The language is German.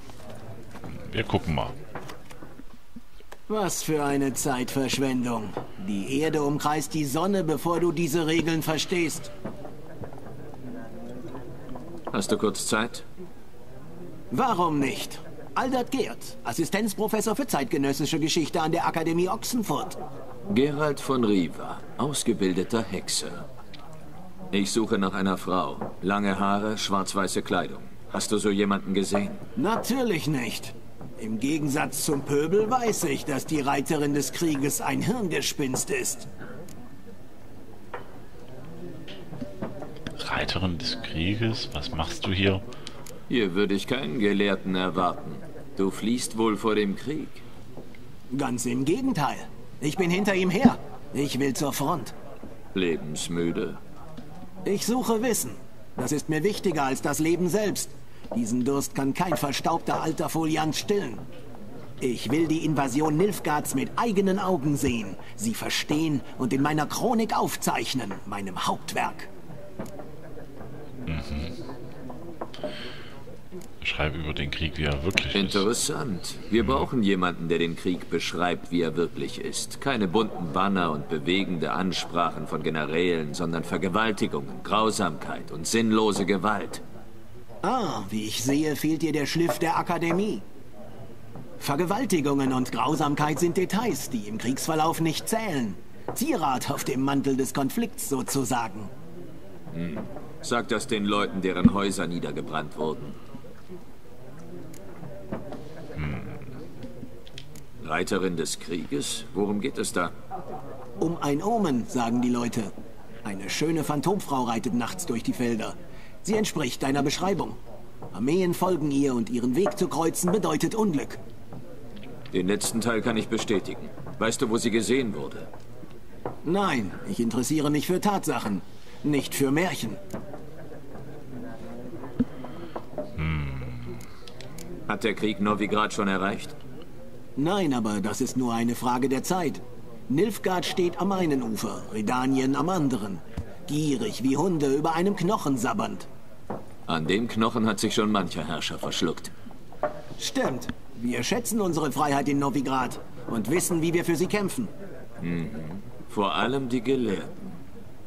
Wir gucken mal. Was für eine Zeitverschwendung. Die Erde umkreist die Sonne, bevor du diese Regeln verstehst. Hast du kurz Zeit? Warum nicht? Aldert Geert, Assistenzprofessor für zeitgenössische Geschichte an der Akademie Ochsenfurt. Gerald von Riva, ausgebildeter Hexer. Ich suche nach einer Frau. Lange Haare, schwarz-weiße Kleidung. Hast du so jemanden gesehen? Natürlich nicht. Im Gegensatz zum Pöbel weiß ich, dass die Reiterin des Krieges ein Hirngespinst ist. Reiterin des Krieges, was machst du hier? Hier würde ich keinen Gelehrten erwarten. Du fliehst wohl vor dem Krieg. Ganz im Gegenteil. Ich bin hinter ihm her. Ich will zur Front. Lebensmüde? Ich suche Wissen. Das ist mir wichtiger als das Leben selbst. Diesen Durst kann kein verstaubter alter Foliant stillen. Ich will die Invasion Nilfgaards mit eigenen Augen sehen, sie verstehen und in meiner Chronik aufzeichnen, meinem Hauptwerk. Mhm. Schreibe über den Krieg, wie er wirklich Interessant. ist. Interessant. Wir brauchen jemanden, der den Krieg beschreibt, wie er wirklich ist. Keine bunten Banner und bewegende Ansprachen von Generälen, sondern Vergewaltigungen, Grausamkeit und sinnlose Gewalt. Ah, wie ich sehe, fehlt dir der Schliff der Akademie. Vergewaltigungen und Grausamkeit sind Details, die im Kriegsverlauf nicht zählen. Zierat auf dem Mantel des Konflikts sozusagen. Hm. Sag das den Leuten, deren Häuser niedergebrannt wurden. Hm. Reiterin des Krieges? Worum geht es da? Um ein Omen, sagen die Leute. Eine schöne Phantomfrau reitet nachts durch die Felder. Sie entspricht deiner Beschreibung. Armeen folgen ihr und ihren Weg zu kreuzen bedeutet Unglück. Den letzten Teil kann ich bestätigen. Weißt du, wo sie gesehen wurde? Nein, ich interessiere mich für Tatsachen, nicht für Märchen. Hat der Krieg Novigrad schon erreicht? Nein, aber das ist nur eine Frage der Zeit. Nilfgaard steht am einen Ufer, Redanien am anderen. Gierig wie Hunde über einem Knochen sabbernd. An dem Knochen hat sich schon mancher Herrscher verschluckt. Stimmt. Wir schätzen unsere Freiheit in Novigrad und wissen, wie wir für sie kämpfen. Mhm. Vor allem die Gelehrten.